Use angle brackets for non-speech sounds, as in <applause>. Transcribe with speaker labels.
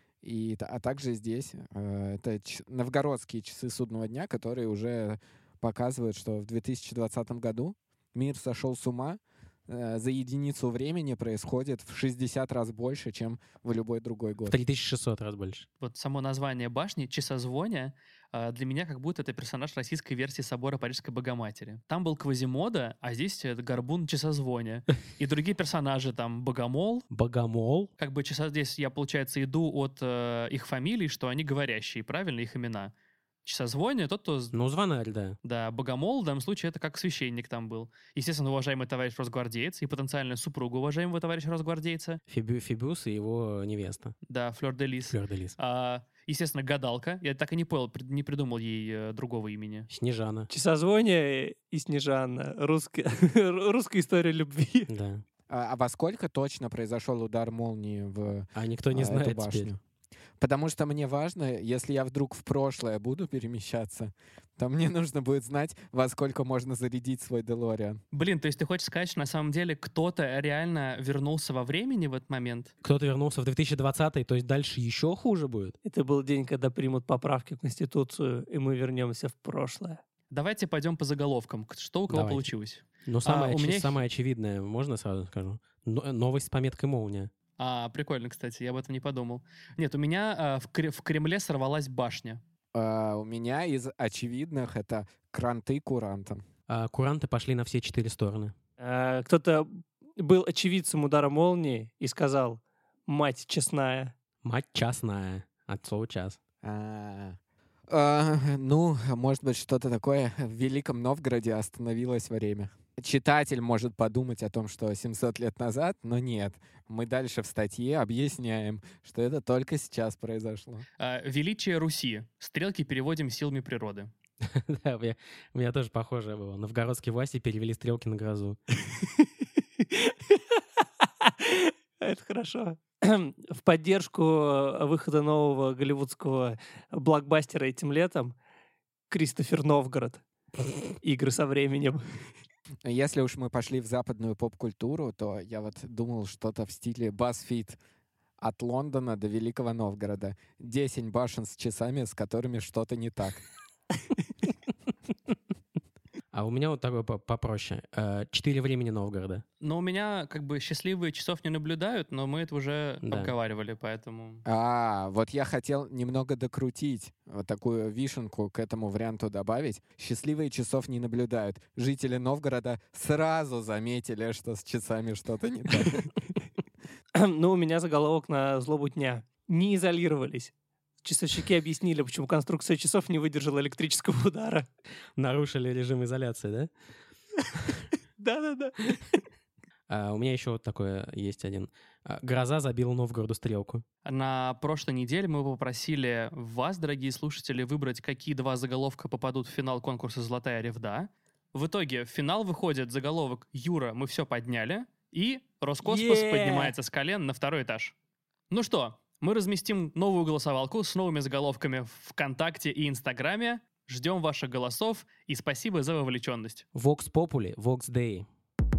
Speaker 1: И, та- а также здесь э, это ч- новгородские часы судного дня, которые уже показывают, что в 2020 году мир сошел с ума, э, за единицу времени происходит в 60 раз больше, чем в любой другой
Speaker 2: В
Speaker 1: год.
Speaker 2: 3600 раз больше.
Speaker 3: Вот само название башни «Часозвоня» э, для меня как будто это персонаж российской версии собора Парижской Богоматери. Там был Квазимода, а здесь это Горбун Часозвоня. И другие персонажи, там Богомол,
Speaker 2: Богомол.
Speaker 3: как бы часа здесь я, получается, иду от э, их фамилий, что они говорящие, правильно, их имена. Часозвония, тот, кто... з-
Speaker 2: Ну, звонарь, да.
Speaker 3: Да, богомол, в данном случае это как священник там был. Естественно, уважаемый товарищ Росгвардеец и потенциальная супруга уважаемого товарища Росгвардейца.
Speaker 2: Фебю- Фебюс и его невеста.
Speaker 3: Да, Флёр де Лис.
Speaker 2: Флёр де Лис.
Speaker 3: А, естественно, гадалка. Я так и не понял, прид- не придумал ей э, другого имени.
Speaker 2: Снежана.
Speaker 4: Часозвония и Снежанна. Русский- русская <laughs> история любви. <laughs>
Speaker 2: Да.
Speaker 1: А, а во сколько точно произошел удар молнии в
Speaker 2: А никто не
Speaker 1: а, эту
Speaker 2: знает
Speaker 1: башню.
Speaker 2: теперь.
Speaker 1: Потому что мне важно, если я вдруг в прошлое буду перемещаться, то мне нужно будет знать, во сколько можно зарядить свой Делориан.
Speaker 3: Блин, то есть ты хочешь сказать, что на самом деле кто-то реально вернулся во времени в этот момент?
Speaker 2: Кто-то вернулся в 2020, то есть дальше еще хуже будет.
Speaker 4: Это был день, когда примут поправки в Конституцию, и мы вернемся в прошлое.
Speaker 3: Давайте пойдем по заголовкам. К- Что у кого
Speaker 2: Давайте.
Speaker 3: получилось?
Speaker 1: А,
Speaker 2: Но самое,
Speaker 3: у
Speaker 2: очи-
Speaker 3: меня их-
Speaker 2: самое очевидное, можно сразу скажу? Но- новость с пометкой «Молния».
Speaker 3: А, прикольно, кстати, я об этом не подумал. Нет, у меня а, в, Кре- в Кремле сорвалась башня.
Speaker 1: А, у меня из очевидных это кранты курантом.
Speaker 2: А, куранты пошли на все четыре стороны.
Speaker 4: Э, Кто-то был очевидцем удара молнии и сказал «Мать честная».
Speaker 2: Мать частная. От слова «час». <laughs>
Speaker 1: А, а, ну, может быть, что-то такое. В Великом Новгороде остановилось время. Читатель может подумать о том, что 700 лет назад, но нет. Мы дальше в статье объясняем, что это только сейчас произошло.
Speaker 3: А, величие Руси. Стрелки переводим силами природы.
Speaker 2: Да, у меня, у меня тоже похожее было. Новгородские власти перевели стрелки на грозу.
Speaker 4: Это хорошо. В поддержку э, выхода нового голливудского блокбастера этим летом Кристофер Новгород. Игры со временем.
Speaker 1: Если уж мы пошли в западную поп-культуру, то я вот думал что-то в стиле BuzzFeed от Лондона до Великого Новгорода. Десять башен с часами, с которыми что-то не так.
Speaker 2: А у меня вот такое по- попроще. Э, Четыре времени Новгорода.
Speaker 3: Но у меня как бы счастливые часов не наблюдают, но мы это уже
Speaker 2: Да.
Speaker 3: обговаривали, поэтому...
Speaker 1: А, вот я хотел немного докрутить, вот такую вишенку к этому варианту добавить. Счастливые часов не наблюдают. Жители Новгорода сразу заметили, что с часами что-то не так.
Speaker 4: Ну, у меня заголовок на злобу дня. Не изолировались. Часовщики объяснили, почему конструкция часов не выдержала электрического удара.
Speaker 2: Нарушили режим изоляции, да?
Speaker 4: Да-да-да.
Speaker 2: А, у меня еще вот такое есть один. А, Гроза забила Новгороду стрелку.
Speaker 3: На прошлой неделе мы попросили вас, дорогие слушатели, выбрать, какие два заголовка попадут в финал конкурса «Золотая ревда». В итоге в финал выходит заголовок «Юра, мы все подняли», и Роскосмос
Speaker 2: Е!
Speaker 3: поднимается с колен на второй этаж. Ну что, мы разместим новую голосовалку с новыми заголовками в ВКонтакте и Инстаграме. Ждем ваших голосов и спасибо за вовлеченность.
Speaker 2: Vox Populi, Vox Dei.